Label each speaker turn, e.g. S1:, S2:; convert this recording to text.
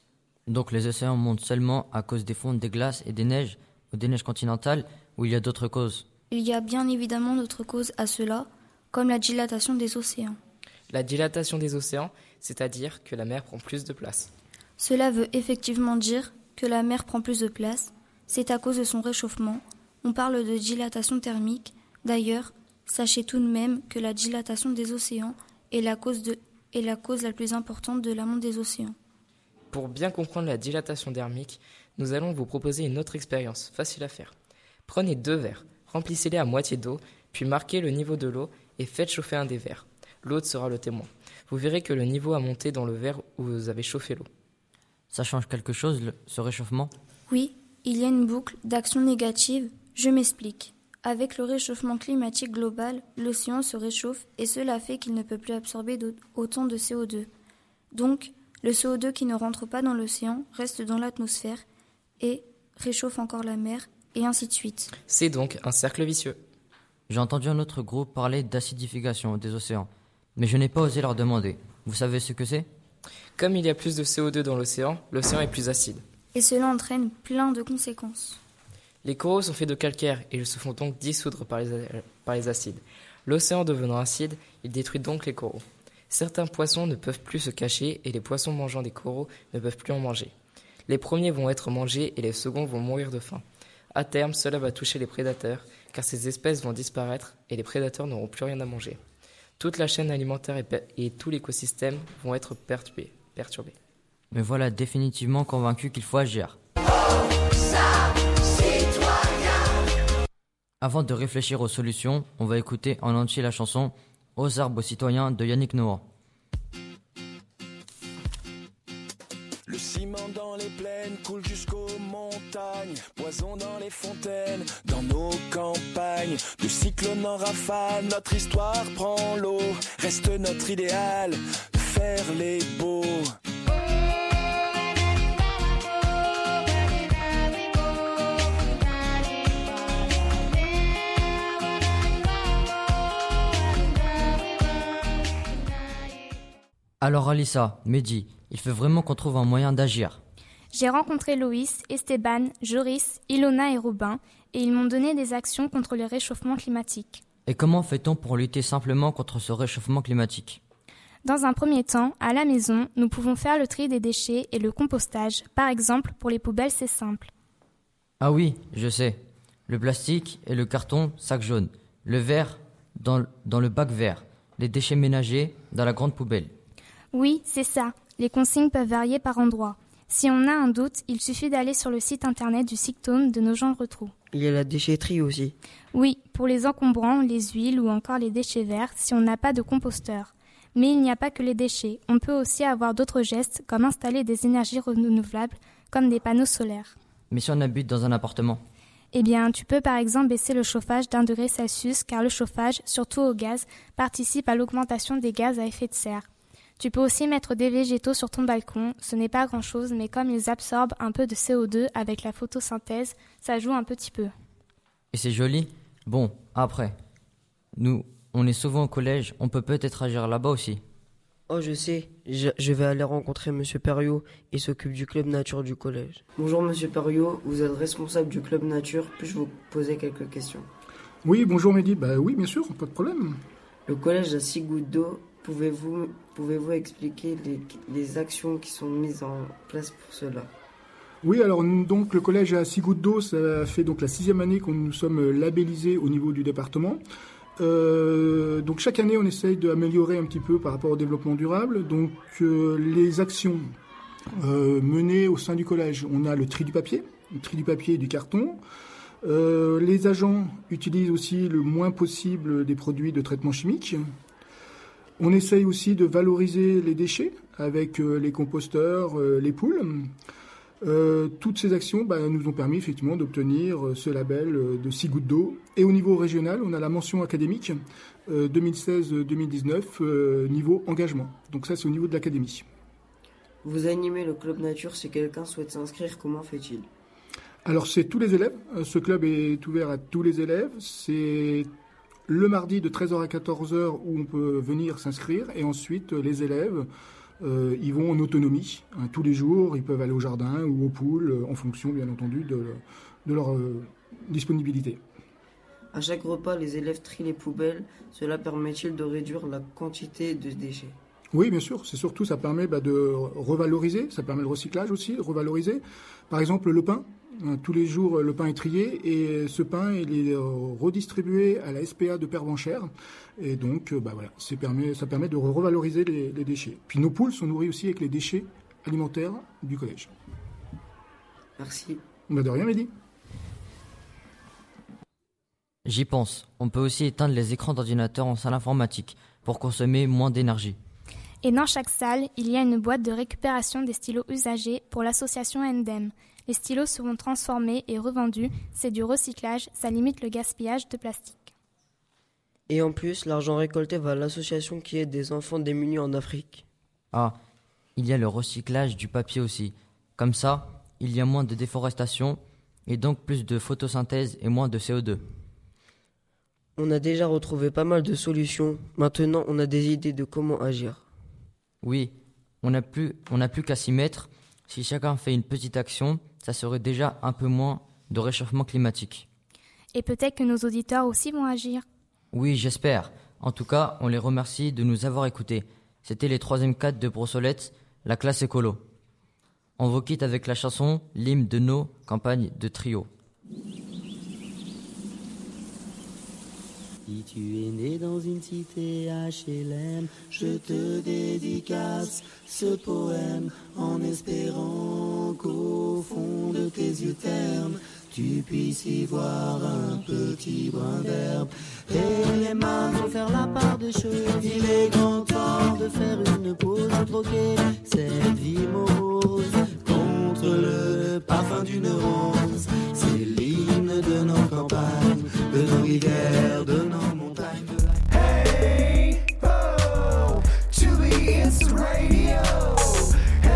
S1: Donc les océans montent seulement à cause des fonds des glaces et des neiges ou des neiges continentales ou il y a d'autres causes?
S2: Il y a bien évidemment d'autres causes à cela, comme la dilatation des océans.
S3: La dilatation des océans, c'est-à-dire que la mer prend plus de place.
S2: Cela veut effectivement dire que la mer prend plus de place, c'est à cause de son réchauffement. On parle de dilatation thermique. D'ailleurs, sachez tout de même que la dilatation des océans est la cause, de, est la, cause la plus importante de l'amont des océans.
S3: Pour bien comprendre la dilatation thermique, nous allons vous proposer une autre expérience, facile à faire. Prenez deux verres, remplissez-les à moitié d'eau, puis marquez le niveau de l'eau et faites chauffer un des verres. L'autre sera le témoin. Vous verrez que le niveau a monté dans le verre où vous avez chauffé l'eau.
S1: Ça change quelque chose, ce réchauffement?
S2: Oui, il y a une boucle d'action négative. Je m'explique. Avec le réchauffement climatique global, l'océan se réchauffe et cela fait qu'il ne peut plus absorber autant de CO2. Donc, le CO2 qui ne rentre pas dans l'océan reste dans l'atmosphère et réchauffe encore la mer, et ainsi de suite.
S3: C'est donc un cercle vicieux.
S1: J'ai entendu un autre groupe parler d'acidification des océans, mais je n'ai pas osé leur demander. Vous savez ce que c'est?
S3: Comme il y a plus de CO2 dans l'océan, l'océan est plus acide.
S2: Et cela entraîne plein de conséquences.
S3: Les coraux sont faits de calcaire et ils se font donc dissoudre par les, par les acides. L'océan devenant acide, il détruit donc les coraux. Certains poissons ne peuvent plus se cacher et les poissons mangeant des coraux ne peuvent plus en manger. Les premiers vont être mangés et les seconds vont mourir de faim. À terme, cela va toucher les prédateurs, car ces espèces vont disparaître et les prédateurs n'auront plus rien à manger. Toute la chaîne alimentaire et, tout l'écosystème vont être perturbés. perturbés.
S1: Me voilà définitivement convaincu qu'il faut agir. Avant de réfléchir aux solutions, on va écouter en entier la chanson Aux arbres citoyens de Yannick Noah.
S4: Poison dans les fontaines, dans nos campagnes, de cyclone en rafale, notre histoire prend l'eau, reste notre idéal, faire les beaux.
S1: Alors Alissa, Mehdi, il faut vraiment qu'on trouve un moyen d'agir.
S5: J'ai rencontré Loïs, Esteban, Joris, Ilona et Robin, et ils m'ont donné des actions contre le réchauffement climatique.
S1: Et comment fait-on pour lutter simplement contre ce réchauffement climatique?
S5: Dans un premier temps, à la maison, nous pouvons faire le tri des déchets et le compostage. Par exemple, pour les poubelles, c'est simple.
S1: Ah oui, je sais. Le plastique et le carton, sac jaune. Le verre, dans, dans le bac vert. Les déchets ménagers, dans la grande poubelle.
S5: Oui, c'est ça. Les consignes peuvent varier par endroit. Si on a un doute, il suffit d'aller sur le site internet du Sictome de nos gens retrou.
S6: Il y a la déchetterie aussi.
S5: Oui, pour les encombrants, les huiles ou encore les déchets verts si on n'a pas de composteur. Mais il n'y a pas que les déchets. On peut aussi avoir d'autres gestes comme installer des énergies renouvelables comme des panneaux solaires.
S1: Mais si on habite dans un appartement
S5: eh bien, tu peux par exemple baisser le chauffage d'un degré Celsius car le chauffage, surtout au gaz, participe à l'augmentation des gaz à effet de serre. Tu peux aussi mettre des végétaux sur ton balcon, ce n'est pas grand-chose, mais comme ils absorbent un peu de CO2 avec la photosynthèse, ça joue un petit peu.
S1: Et c'est joli. Bon, après, nous, on est souvent au collège, on peut peut-être agir là-bas aussi.
S6: Oh, je sais, je, vais aller rencontrer Monsieur Perriot, il s'occupe du club nature du collège. Bonjour Monsieur Perriot, vous êtes responsable du club nature, puis-je vous poser quelques questions?
S7: Oui, bonjour Mehdi, bah oui, bien sûr, pas de problème.
S6: Le collège a six gouttes d'eau, pouvez-vous expliquer les, actions qui sont mises en place pour cela?
S7: Oui, alors donc le collège à six gouttes d'eau, ça fait donc la sixième année que nous sommes labellisés au niveau du département. Euh, donc chaque année, on essaye d'améliorer un petit peu par rapport au développement durable. Donc euh, les actions euh, menées au sein du collège, on a le tri du papier, le tri du papier et du carton. Euh, les agents utilisent aussi le moins possible des produits de traitement chimique. On essaye aussi de valoriser les déchets avec euh, les composteurs, euh, les poules. toutes ces actions bah, nous ont permis effectivement d'obtenir ce label de 6 gouttes d'eau. Et au niveau régional, on a la mention académique 2016-2019 niveau engagement. Donc ça, c'est au niveau de l'académie.
S6: Vous animez le club nature. Si quelqu'un souhaite s'inscrire, comment fait-il?
S7: Alors c'est tous les élèves. Euh, ce club est ouvert à tous les élèves. C'est le mardi de 13h à 14h où on peut venir s'inscrire et ensuite euh, les élèves euh, ils vont en autonomie. Hein, tous les jours, ils peuvent aller au jardin ou au pool en fonction bien entendu de, leur disponibilité.
S6: À chaque repas, les élèves trient les poubelles. Cela permet-il de réduire la quantité de déchets?
S7: Oui, bien sûr. C'est surtout, ça permet bah, de revaloriser, ça permet le recyclage aussi, de revaloriser. Par exemple, le pain. Hein, tous les jours, le pain est trié et ce pain, il est euh, redistribué à la SPA de Pervenchère. Et donc, euh, bah, voilà, permet, ça permet de revaloriser les, déchets. Puis nos poules sont nourries aussi avec les déchets alimentaires du collège.
S6: Merci.
S7: Bah, de rien, Mehdi.
S1: J'y pense. On peut aussi éteindre les écrans d'ordinateur en salle informatique pour consommer moins d'énergie.
S5: Et dans chaque salle, il y a une boîte de récupération des stylos usagés pour l'association Endem. Les stylos seront transformés et revendus. C'est du recyclage, ça limite le gaspillage de plastique.
S6: Et en plus, l'argent récolté va à l'association qui aide des enfants démunis en Afrique.
S1: Ah, il y a le recyclage du papier aussi. Comme ça, il y a moins de déforestation et donc plus de photosynthèse et moins de CO2.
S6: On a déjà retrouvé pas mal de solutions. Maintenant, on a des idées de comment agir.
S1: Oui, on n'a plus, plus qu'à s'y mettre. Si chacun fait une petite action, ça serait déjà un peu moins de réchauffement climatique.
S5: Et peut-être que nos auditeurs aussi vont agir.
S1: Oui, j'espère. En tout cas, on les remercie de nous avoir écoutés. C'était les troisième cadres de Brossolette, la classe écolo. On vous quitte avec la chanson L'hymne de nos campagnes de trio.
S8: Si tu es né dans une cité HLM, je te dédicace ce poème en espérant qu'au fond de tes yeux ternes, tu puisses y voir un petit brin d'herbe. Et les mains vont faire la part des choses. Il est grand temps de faire une pause, troquer cette vie morose contre le parfum d'une rose. C'est l'hymne de nos campagnes, de nos rivières, de